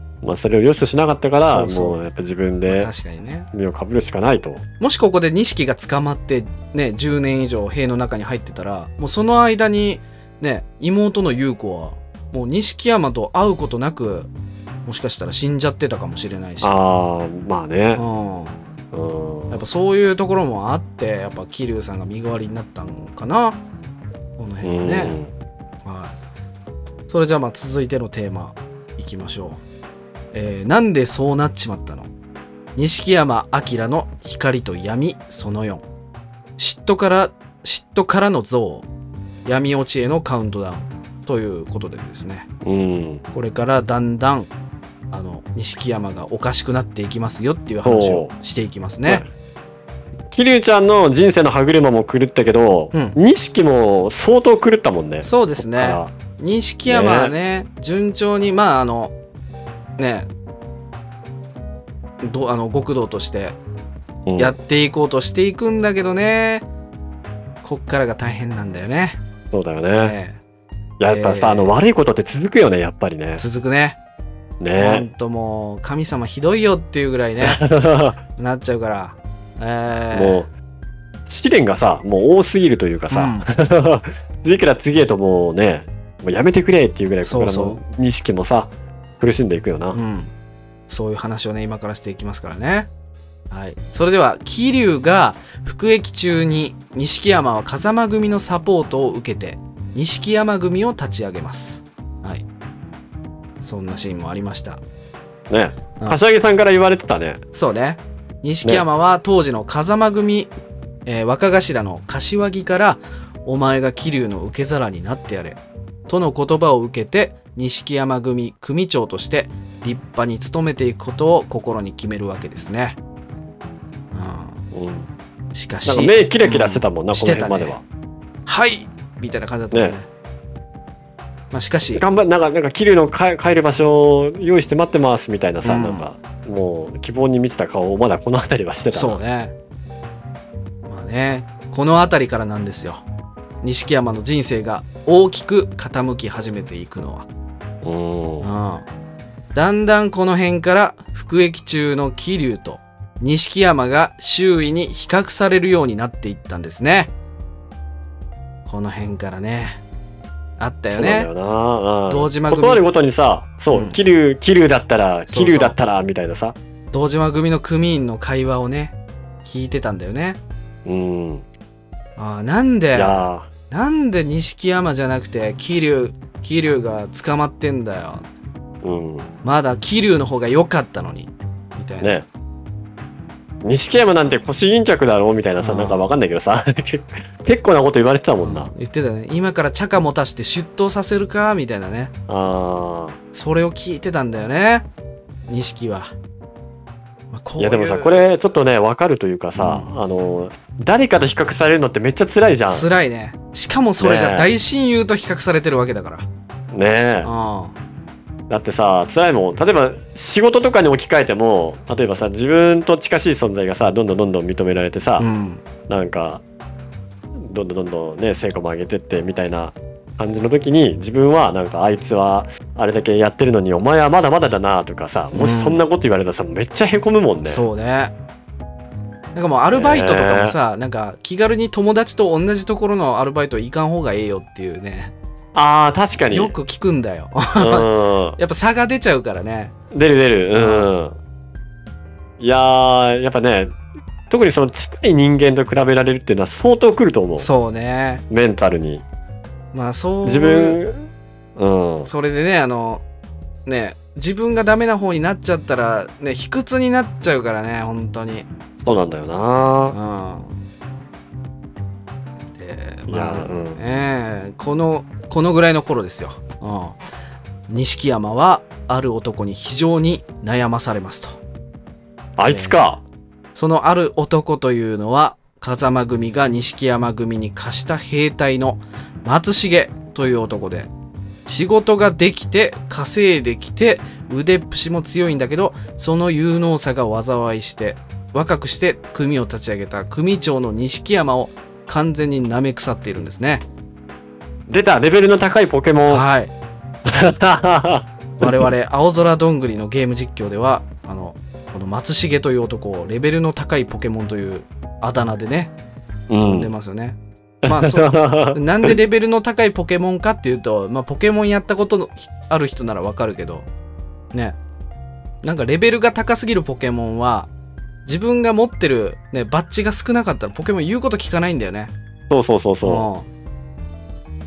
うまあそれを良しとしなかったから、そうそうもうやっぱ自分んで確かにね身をかぶるしかないと。もしここで錦が捕まってね10年以上塀の中に入ってたらもうその間にね妹の優子はもう錦山と会うことなくもしかしたら死んじゃってたかもしれないし、ああまあうねん、うんやっぱそういうところもあってやっぱ桐生さんが身代わりになったのかなこの辺はね、はい、それじゃあまあ続いてのテーマいきましょう、えーなんでそうなっちまったの錦山明の光と闇その4嫉妬から嫉妬からの憎悪闇落ちへのカウントダウンということでですねうん、うん、これからだんだんあの錦山がおかしくなっていきますよっていう話をしていきますね、桐生ちゃんの人生の歯車も狂ったけどうん錦、も相当狂ったもんねそうですねこっから錦山はね順調にまああのねどあの極道としてうんやっていこうとしていくんだけどね、こっからが大変なんだよね、そうだよねえやっぱさ、えーあの悪いことって続くよねやっぱりねえ続くねほんねともう神様ひどいよっていうぐら いねなっちゃうからええもう試練がさもう多すぎるというかさ、うん 次から次へともうねもうやめてくれっていうぐらいここからそうの錦もさ苦しんでいくよな、うん、そういう話をね今からしていきますからね。はい、それでは桐生が服役中に錦山は風間組のサポートを受けて錦山組を立ち上げます。はい、そんなシーンもありました。ねうん柏木さんから言われてたねそうね錦山は当時の風間組、えー若頭の柏木から「お前が桐生の受け皿になってやれ」との言葉を受けて錦山組組長として立派に務めていくことを心に決めるわけですね。うんうん、しかしなんか目キラキラしてたもんな、うんこの辺までは、 「はい!」みたいな感じだったよね。ねまあ、しかし頑張れなんかなんか桐生のか帰る場所を用意して待ってますみたいなさ、うんなんかもう希望に満ちた顔をまだこの辺りはしてたなそうねまあねこの辺りからなんですよ錦山の人生が大きく傾き始めていくのはうんうんだんだんこの辺から服役中の桐生と錦山が周囲に比較されるようになっていったんですねこの辺からねあったよそうなんだねよな、うん堂島組断るごとにさそううん桐生桐生だったらそう桐生だったらみたいなさ堂島組の組員の会話をね聞いてたんだよねうんいああなんでやなんで錦山じゃなくて桐生桐生が捕まってんだよーうんまだ桐生の方が良かったのにみたいな、ね錦山なんて腰巾着だろうみたいなさうんなんかわかんないけどさ 結構なこと言われてたもんな、言ってたね今から茶化持たして出頭させるかみたいなねあそれを聞いてたんだよね錦は、まあこーういうやでもさこれちょっとねわかるというかさ、うんあの誰かと比較されるのってめっちゃ辛いじゃん辛いねしかもそれねがえ大親友と比較されてるわけだから、ねうえだってさ辛いもん例えば仕事とかに置き換えても例えばさ自分と近しい存在がさどんどんどんどん認められてさ、んうんなんかどんどんどんどんね成果も上げてってみたいな感じの時に自分はなんかあいつはあれだけやってるのにお前はまだまだだなとかさもしうんそんなこと言われたらさめっちゃへこむもんね。そうねなんかもうアルバイトとかもさ、なんか気軽に友達と同じところのアルバイト行かん方がええよっていうねああ確かに。よく聞くんだよ うやっぱ差が出ちゃうからねん、出る出る。うん。いやーやっぱね特にその近い人間と比べられるっていうのは相当くると思うそうねメンタルに。まあそう自分うんそれでねあのね自分がダメな方になっちゃったらね卑屈になっちゃうからね本当にそうなんだようなんでいやまあ、うんええこのこのぐらいの頃ですよ、うん、錦山はある男に非常に悩まされますとあいつか。そのある男というのは風間組が錦山組に貸した兵隊の松重という男で仕事ができて稼いできて腕っぷしも強いんだけどその有能さが災いして若くして組を立ち上げた組長の錦山を完全に舐め腐っているんですね。出たレベルの高いポケモン。はい、我々青空どんぐりのゲーム実況ではあのこの松重という男をレベルの高いポケモンというあだ名でね う呼んでん。ますよね。まあ そうなんでレベルの高いポケモンかっていうと、まあ、ポケモンやったことのひある人ならわかるけどねなんかレベルが高すぎるポケモンは自分が持ってる、ね、バッジが少なかったらポケモン言うこと聞かないんだよね。そうそうそうそううん